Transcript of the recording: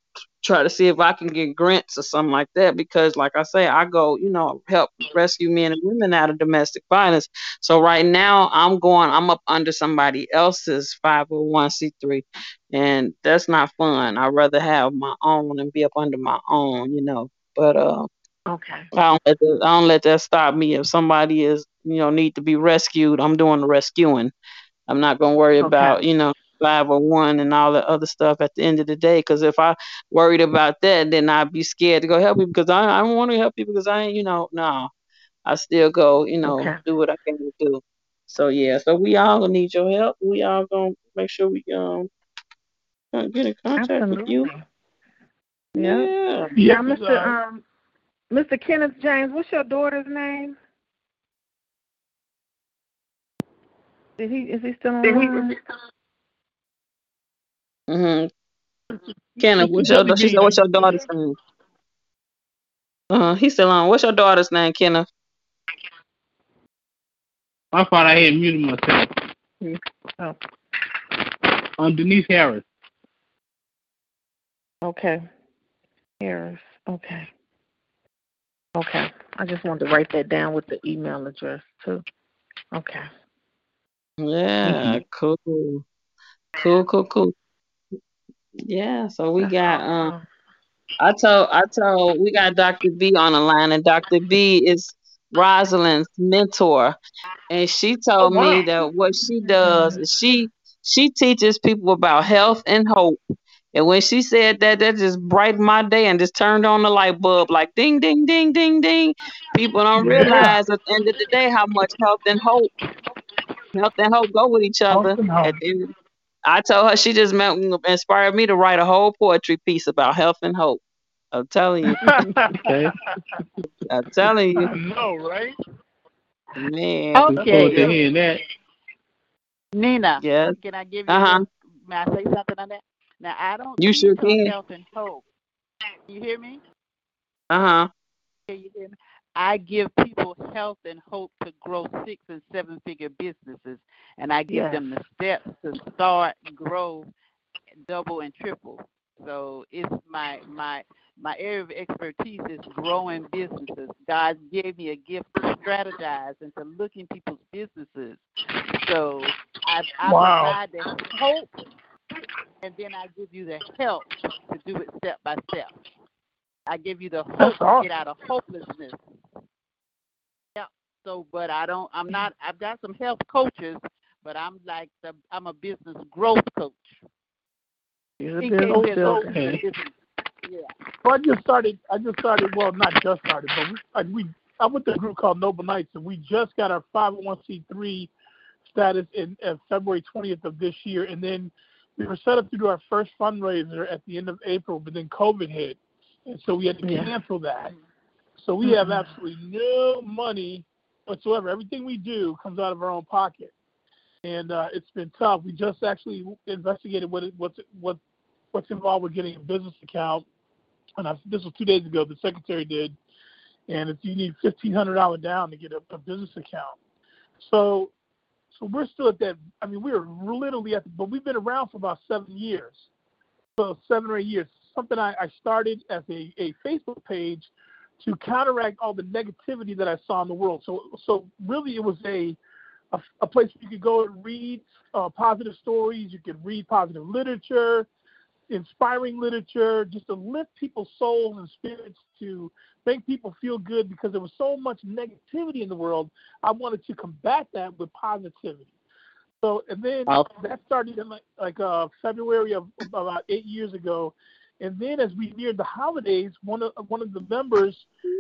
try to see if I can get grants or something like that because like I say I go you know help rescue men and women out of domestic violence so right now I'm going I'm up under somebody else's 501c3 and that's not fun I'd rather have my own and be up under my own you know but uh Okay. I don't let that, I don't let that stop me if somebody is you know need to be rescued I'm doing the rescuing I'm not going to worry Okay. about you know 501 and all that other stuff at the end of the day. Because if I worried about that, then I'd be scared to go help people because I, I don't want to help people because I ain't, you know, no. I still go, you know, Okay. do what I can do. So yeah, so we all gonna need your help. We all gonna make sure we um get in contact with you. Yeah. Yeah. Yeah, Mr. Um, Mr. Kenneth James, what's your daughter's name? Did he is he still on? line? Mm-hmm. Kenneth, what's your she said what's your daughter's name? Uh-huh. He's still on. What's your daughter's name, Kenneth? I thought I had muted myself. Oh, Um, Denise Harris. okay. Harris. Okay. Okay. I just wanted to write that down with the email address too. Okay. Yeah, cool. Cool, cool, cool. Yeah, so we got um. I told I told we got Dr. B on the line and Dr. B is Rosalind's mentor and she Oh told wow. me that what she does is she she teaches people about health and hope. And when she said that, that just brightened my day and just turned on the light bulb like ding ding ding ding ding. People don't Yeah. realize at the end of the day how much health and hope health and hope go with each other. Health and hope. At the end of I told her she just meant, inspired me to write a whole poetry piece about health and hope. I'm telling you. Okay. I'm telling I you, know, right? man. Look forward to Okay, hearing that. Nina, Yes. can I give you Uh huh. this? May I say something on that? Now, I don't You teach sure can. health and hope. You hear me? Uh huh. Can you hear me? I give people health and hope to grow six and seven figure businesses, and I give Yes. them the steps to start, grow, double, and triple. So it's my my my area of expertise is growing businesses. God gave me a gift to strategize and to look in people's businesses. So I, I Wow. provide the hope, and then I give you the help to do it step by step. I give you the hope That's to awesome. get out of hopelessness. Yeah. So, but I don't. I'm not. I've got some health coaches, but I'm like the. I'm a business growth coach. You're a business there's Okay. Yeah. So I just started. I just started. Well, not just started, but we. I, we I went to a group called Noble Knights, and we just got our 501c3 status in uh, February 20th of this year, and then we were set up to do our first fundraiser at the end of April, but then COVID hit, and so we had to cancel that. So we have Mhm. absolutely no money whatsoever. Everything we do comes out of our own pocket, and uh, it's been tough. We just actually investigated what it, what's what what's involved with getting a business account, and I, this was two days ago. The secretary did, and if you need fifteen hundred dollar down to get a, a business account, so so we're still at that. I mean, we're literally at, the, but we've been around for about seven years, so seven or eight years. Something I, I started as a, a Facebook page to counteract all the negativity that I saw in the world. So so really, it was a a, a place where you could go and read uh, positive stories. You could read positive literature inspiring literature, just to lift people's souls and spirits, to make people feel good because there was so much negativity in the world. I wanted to combat that with positivity. So, and then that started in like, like uh, February of of about eight years ago. And then as we neared the holidays, one of one of the members